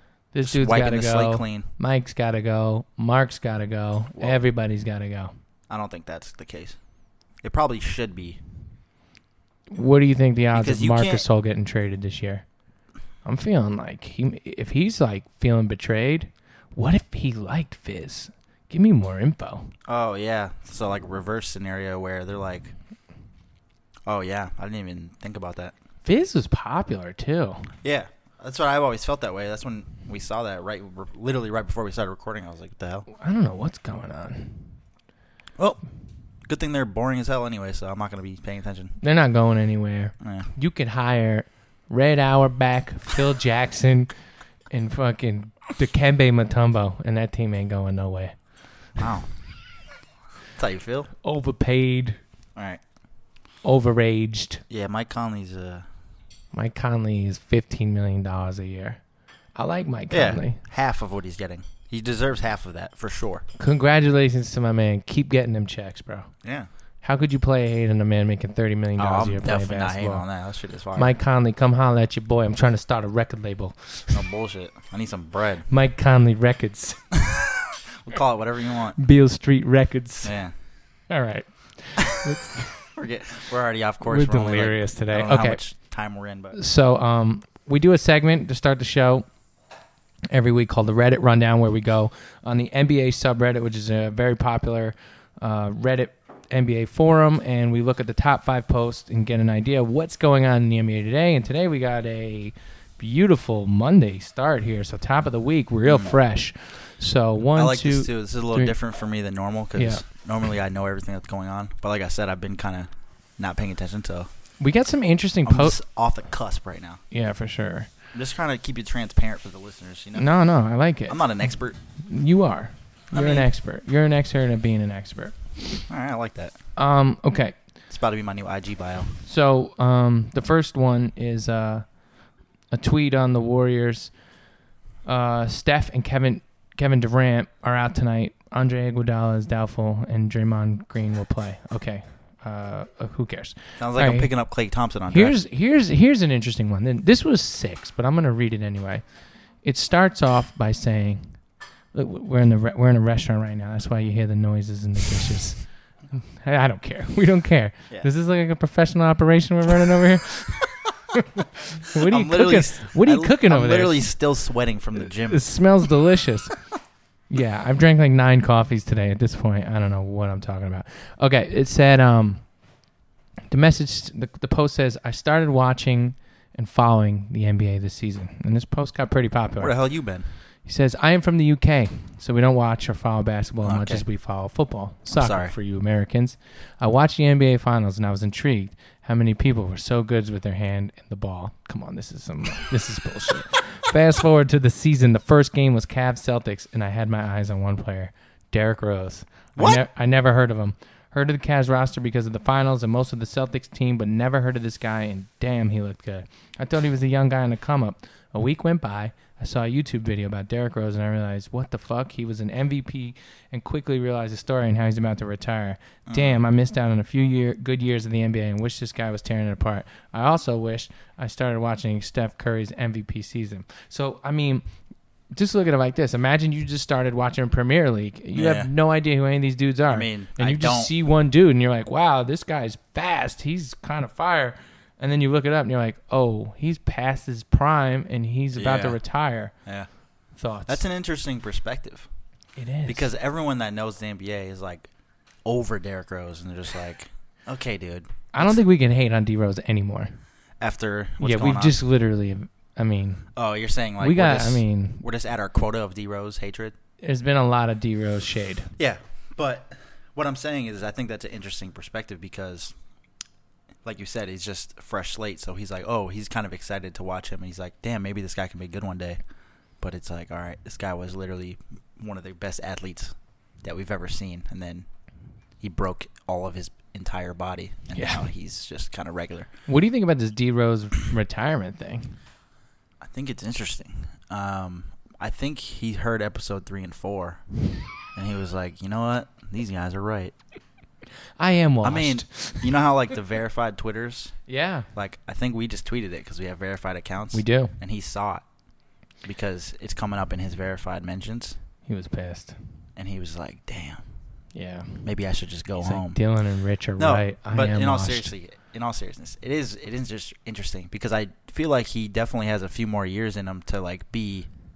This dude's got wiping to the slate go. clean. Mike's got to go. Mark's got to go. Well- Everybody's got to go. I don't think that's the case. It probably should be. What do you think the odds Because of you can't- Marcus Sol getting traded this year? I'm feeling like he if he's like feeling betrayed, what if he liked Fizz? Give me more info. Oh yeah, so like reverse scenario where they're like, oh yeah, I didn't even think about that. Fizz was popular too. Yeah, that's what I've always felt that way. That's when we saw that right, literally right before we started recording. I was like, what the hell? I don't know what's going on. Well, good thing they're boring as hell anyway, so I'm not going to be paying attention. They're not going anywhere. Yeah. You could hire Red Auerbach, Phil Jackson, and fucking Dikembe Mutombo, and that team ain't going nowhere. Wow. That's how you feel. Overpaid, All right. overaged. Yeah, Mike Conley's. Uh, Mike Conley is fifteen million dollars a year. I like Mike yeah, Conley. half of what he's getting. He deserves half of that for sure. Congratulations to my man. Keep getting them checks, bro. Yeah. How could you play hating a man making thirty million Oh, dollars a I'm year playing definitely not hating on basketball? that. That shit is fire. Mike Conley, come holler at your boy. I'm trying to start a record label. No bullshit. I need some bread. Mike Conley Records, We'll call it whatever you want. Beale Street Records. Yeah. All right. We're, get, we're already off course. We're only, like- delirious today. I don't know Okay. how much time we're in, but. So um, we do a segment to start the show every week called the Reddit Rundown, where we go on the NBA subreddit, which is a very popular uh, Reddit NBA forum, and we look at the top five posts and get an idea of what's going on in the NBA today. And today we got a beautiful Monday start here, so top of the week, real fresh. So one, Mm. I like two, this too. This is a little three. different for me than normal because Yeah. normally I know everything that's going on. But like I said, I've been kind of not paying attention, so we got some interesting I'm posts. just off the cusp right now. Yeah, for sure. I'm just trying to keep it transparent for the listeners. You know, No, no, I like it. I'm not an expert. you are. I You're an mean- expert. You're an expert at being an expert. All right, I like that. Um, okay. It's about to be my new IG bio. So um, the first one is uh, a tweet on the Warriors. Uh, Steph and Kevin Kevin Durant are out tonight. Andre Iguodala is doubtful, and Draymond Green will play. Okay, uh, who cares? Sounds like I'm Alright. picking up Clay Thompson on draft. Here's here's here's an interesting one. Then This was six, but I'm gonna read it anyway. It starts off by saying, look, "We're in the re- we're in a restaurant right now. That's why you hear the noises and the dishes." I I don't care. We don't care. Yeah. This is like a professional operation we're running over here. what are you I'm literally cooking? s- What are I you l- cooking I'm over there? literally still sweating from the gym. It smells delicious. yeah, I've drank like nine coffees today. At this point, I don't know what I'm talking about. Okay, it said um, the message. The, the post says I started watching and following the NBA this season, and this post got pretty Where the popular. hell you been? He says I am from the UK, so we don't watch or follow basketball as much Okay. as we follow football. Soccer sorry. for you Americans. I watched the NBA finals and I was intrigued how many people were so good with their hand and the ball. Come on, this is some this is bullshit. Fast forward to the season. The first game was Cavs Celtics, and I had my eyes on one player, Derrick Rose. What? I, ne- I never heard of him. Heard of the Cavs roster because of the finals and most of the Celtics team, but never heard of this guy, and damn, he looked good. I thought he was a young guy on the come up. A week went by. I saw a YouTube video about Derrick Rose, and I realized, what the fuck? He was an MVP, and quickly realized the story and how he's about to retire. Damn, I missed out on a few year good years of the NBA and wish this guy was tearing it apart. I also wish I started watching Steph Curry's MVP season. So, I mean, just look at it like this. Imagine you just started watching Premier League. You Yeah. have no idea who any of these dudes are. mean, and I you just don't. see one dude and you're like, wow, this guy's fast. He's kind of fire. And then you look it up and you're like, oh, he's past his prime and he's about to Yeah. retire. Yeah, Thoughts? that's an interesting perspective it is because everyone that knows the NBA is like over Derrick Rose, and they're just like, okay, dude. I don't think we can hate on D Rose anymore. After what's yeah, going we've on. just literally. I mean, Oh, you're saying like we we're got. just- I mean, we're just at our quota of D Rose hatred. there's been a lot of D Rose shade. Yeah, but what I'm saying is, I think that's an interesting perspective because, like you said, he's just a fresh slate. So he's like, oh, he's kind of excited to watch him, and he's like, damn, maybe this guy can be good one day. But it's like, all right, this guy was literally one of the best athletes that we've ever seen, and then he broke all of his entire body, and Yeah. now he's just kind of regular. What do you think about this D Rose retirement thing? I think it's interesting. Um, I think he heard episode three and four, and he was like, you know what, these guys are right. I am I washed. mean, you know how like the verified Twitters, yeah, like I think we just tweeted it because we have verified accounts. we do. and he saw it because it's coming up in his verified mentions, He was pissed. and he was like, "Damn, Yeah, maybe I should just go He's like, home." Dylan and Rich are no, right. I but am in all washed. seriously, in all seriousness, it is it is just interesting because I feel like he definitely has a few more years in him to like be